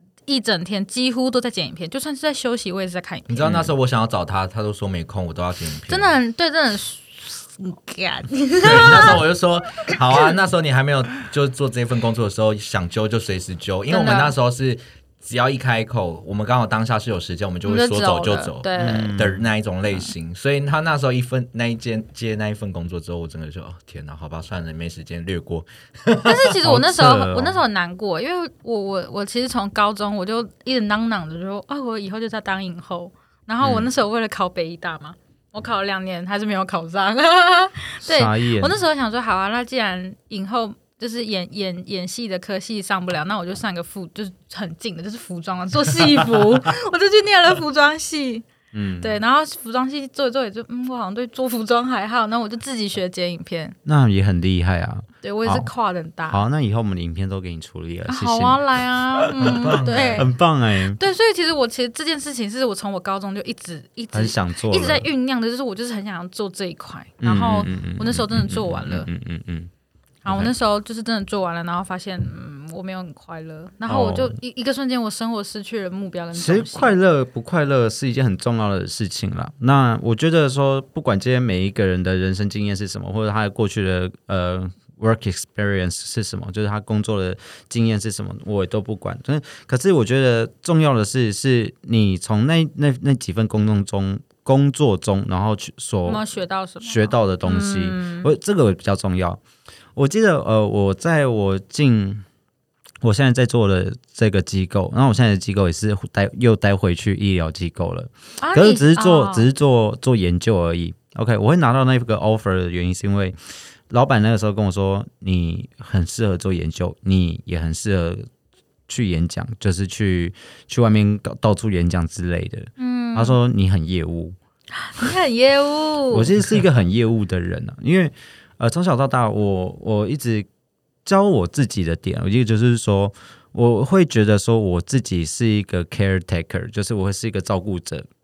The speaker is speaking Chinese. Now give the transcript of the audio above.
一整天几乎都在剪影片，就算是在休息，我也是在看影你片，知道那时候我想要找他，他都说没空，我都要剪影片。真的很对，真的很嗯干。 对，那时候我就说，好啊，那时候你还没有就做这份工作的时候，想揪就随时揪，因为我们真的那时候是只要一开口，我们刚好当下是有时间，我们就 我会们说走走就了走对，的那一种类型。所以他那时候一份那一间接那一份工作之后，我整个就哦天哪，好吧，算了，没时间略过。但是其实我那时候好扯哦我那时候很难过，因为我我我其实从高中我就一直嚷嚷着说，啊，我以后就是要当影后。然后我嗯那时候为了考北医大嘛，我考了 两年还是没有考上。对傻眼我那时候想说，好啊，那既然影后就是演演演戏的科系上不了，那我就上一个服，就是很近的，就是服装啊，做戏服， 我就去念了服装系。嗯，对，然后服装系做一做也就，嗯，我好像对做服装还好，那我就自己学剪影片，那也很厉害啊。对我也是好跨的很大。好，那以后我们的影片都给你处理了，啊谢好啊，谢 来啊，嗯，对你，很棒 哎，对，所以其实我其实这件事情是我从我高中就一直一直很想做了，一直在酝酿的，就是我就是很想要做这一块，嗯，然后嗯嗯嗯我那时候真的做完了，嗯嗯嗯然后我那时候就是真的做完了，然后发现嗯我没有很快乐，然后我就哦一、一个瞬间我生活失去了目标嗯，跟其重实心。快乐不快乐是一件很重要的事情啦。那我觉得说，不管今天每一个人的人生经验是什么，或者他过去的呃 work experience 是什么，就是他工作的经验是什么，我也都不管。但可是我觉得重要的是，是你从那那那几份工作中工作中，然后去有所没有学到什么？学到的东西，嗯我这个比较重要。我记得呃，我在我进我现在在做的这个机构，然后我现在的机构也是待又待回去医疗机构了，啊，可是你只是做、哦只是做做研究而已。OK，我会拿到那个 offer 的原因是因为老板那个时候跟我说，你很适合做研究，你也很适合去演讲，就是去去外面到到处演讲之类的。嗯，他说你很业务，你很业务， 我其实是一个很业务的人啊，因为呃，从小到大我，我一直教我自己的点，我一个就是说，我会觉得说我自己是一个 caretaker，就是我会是一个照顾者。